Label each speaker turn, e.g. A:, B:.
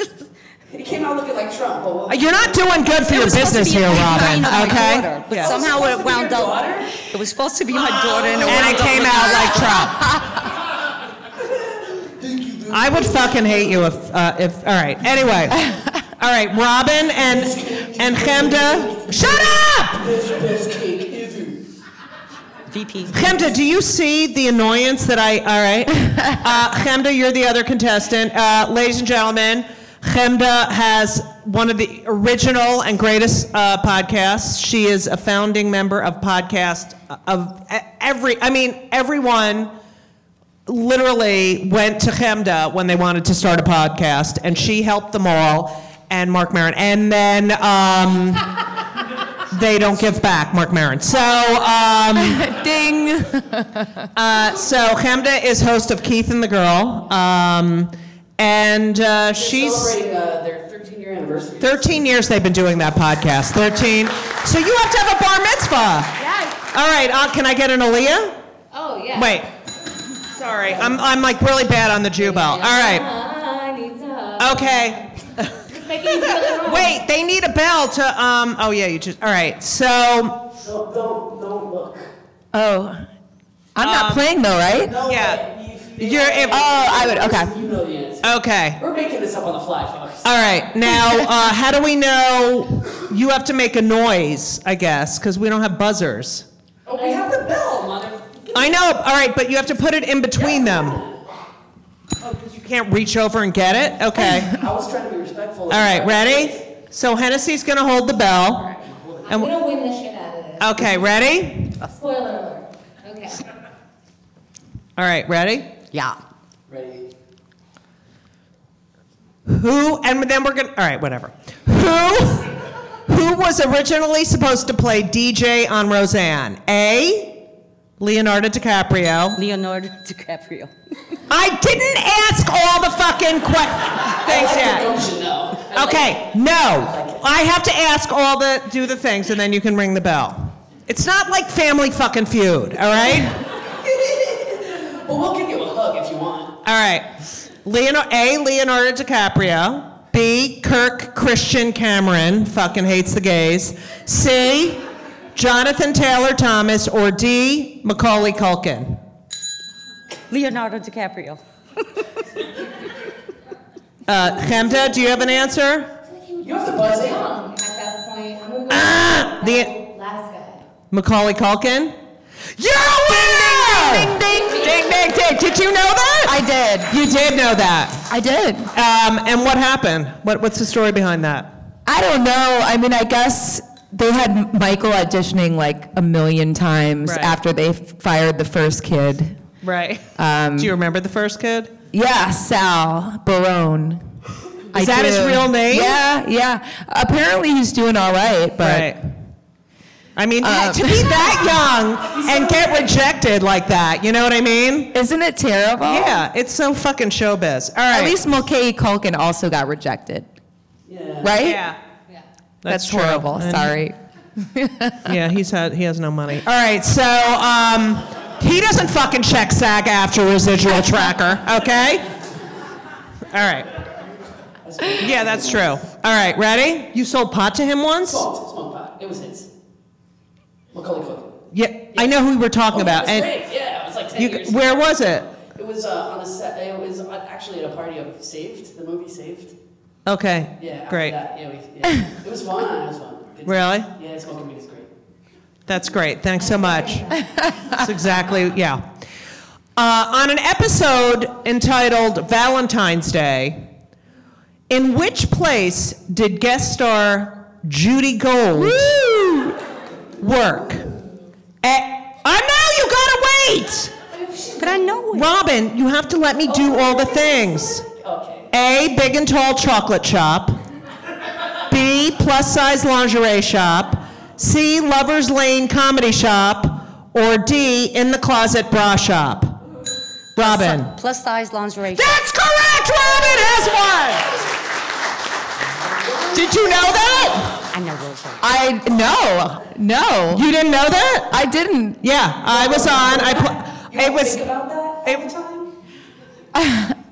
A: it came out looking like Trump, but
B: You're not doing good for
C: It
B: your
C: was supposed to
B: business
C: be a
B: here, Robin.
C: vagina of my
B: Okay.
C: daughter, But
B: Yeah.
C: somehow it wound up. It was supposed to be my daughter, and
B: And
C: it wound
B: it
C: up
B: came
C: with-
B: out like Trump. I would fucking hate you if, uh, if. All right. Anyway. All right, Robin and and Chemda. Shut up,
A: this best cake isn't.
C: VP.
B: Chemda. Do you see the annoyance that I? All right. Uh, Chemda, you're the other contestant. Uh, ladies and gentlemen, Chemda has one of the original and greatest uh, podcasts. She is a founding member of podcast of e- every, I mean, everyone literally went to Chemda when they wanted to start a podcast, and she helped them all, and Mark Maron. And then um, they don't give back, Mark Maron. So, um, ding. Uh, so, Chemda is host of Keith and the Girl. Um, and uh, she's.
A: Celebrating uh, their 13 year anniversary.
B: 13 years they've been doing that podcast. 13. So you have to have a bar mitzvah.
D: Yes.
B: All right, uh, can I get an Aaliyah?
D: Oh, yeah.
B: Wait. Sorry, I'm, I'm like really bad on the Jew bell. All right.
D: I need to hug.
B: Okay.
D: It's making me really wrong.
B: Wait, they need a bell to. Um. Oh yeah, you just. All right. So.
A: Don't, don't, don't look.
E: Oh, I'm not playing though, right? Oh,
B: Um, Yeah.
A: You,
B: You're. If,
E: I would. Okay.
A: you know the answer.
B: Okay.
A: We're making this up on the fly, folks.
B: All right. Now, uh, how do we know? You have to make a noise, I guess, because we don't have buzzers.
A: Oh, we have the bell, mother.
B: I know. All right, but you have to put it in between them.
A: Oh,
B: you can't reach over and get it? Okay.
A: I was trying to be respectful.
B: All right, ready? So Hennessy's going to hold the bell.
D: I'm going to win the shit out of this.
B: Okay, ready?
D: Spoiler alert. Okay.
B: All right, ready?
E: Yeah.
A: Ready.
B: Who, and then we're going to, all right, whatever. Who, who was originally supposed to play DJ on Roseanne? A, Leonardo DiCaprio.
C: Leonardo DiCaprio.
B: I didn't ask all the fucking questions. Thanks, Dad.
A: You should know.
B: Okay, no. I have to ask all the, do the things, and then you can ring the bell. It's not like Family Fucking Feud, all right?
A: Well, we'll give you a hug if you want.
B: All right. Leonardo, A, Leonardo DiCaprio. B, Kirk Christian Cameron, fucking hates the gays. C, Jonathan Taylor Thomas. Or D, Macaulay Culkin.
C: Leonardo DiCaprio.
B: Uh, Chemda, do you have an answer?
A: You have to buzz in.
D: Young at that point. I'm going to go
B: Ah, the-
D: with last guy.
B: Macaulay Culkin? You winner! Ding, ding, ding, ding, ding, ding. Did you know that?
E: I did.
B: You did know that.
E: I did.
B: Um, and what happened? What, what's the story behind that?
E: I don't know. I mean, I guess they had Michael auditioning like a million times
B: Right.
E: after they f- fired the first kid.
B: Right.
E: Um,
B: do you remember the first kid?
E: Yeah, Sal Barone.
B: Is that his real name?
E: Yeah, yeah. Apparently he's doing all right, but
B: I mean,
E: Uh,
B: to be that young and get rejected like that, you know what I mean?
E: isn't it terrible?
B: Yeah, it's so fucking showbiz. All right.
E: At least Mulcahy Culkin also got rejected.
A: Yeah.
E: Right?
B: yeah.
E: That's,
B: true.
E: horrible.
B: And-
E: Sorry.
B: Yeah, he's had, he has no money. All right, so um, he doesn't fucking check SAG after residual tracker, okay? All right. Yeah, that's true. All right, ready? You sold pot to him once?
A: Salt, smoked pot. It was his. Macaulay Culkin.
B: Yeah, I know who we're talking
A: It
B: about.
A: was
B: And
A: great. Yeah, it was like 10
B: you,
A: years
B: where was it?
A: It was uh, on a set. It was uh, actually at a party of Saved, the movie Saved.
B: Okay.
A: Yeah. after
B: Great.
A: That, yeah, we, yeah. it was fun. It was fun. Good
B: Really?
A: time. Yeah, smoking weed is great.
B: That's great. Thanks so much. That's exactly, yeah. Uh, on an episode entitled Valentine's Day, in which place did guest star Judy Gold work? At, oh no, you gotta
C: But I know
B: wait!
C: it.
B: Robin, you have to let me do all the things.
A: Okay.
B: A, big and tall chocolate shop. B, plus size lingerie shop. C, Lover's Lane comedy shop. Or D, in the closet bra shop. Robin.
C: Plus size lingerie.
B: That's correct! Robin has one! Did you know that?
C: I know those are.
E: I no. No.
B: You didn't know that?
E: I didn't.
B: Yeah, I was on. I pl- it was.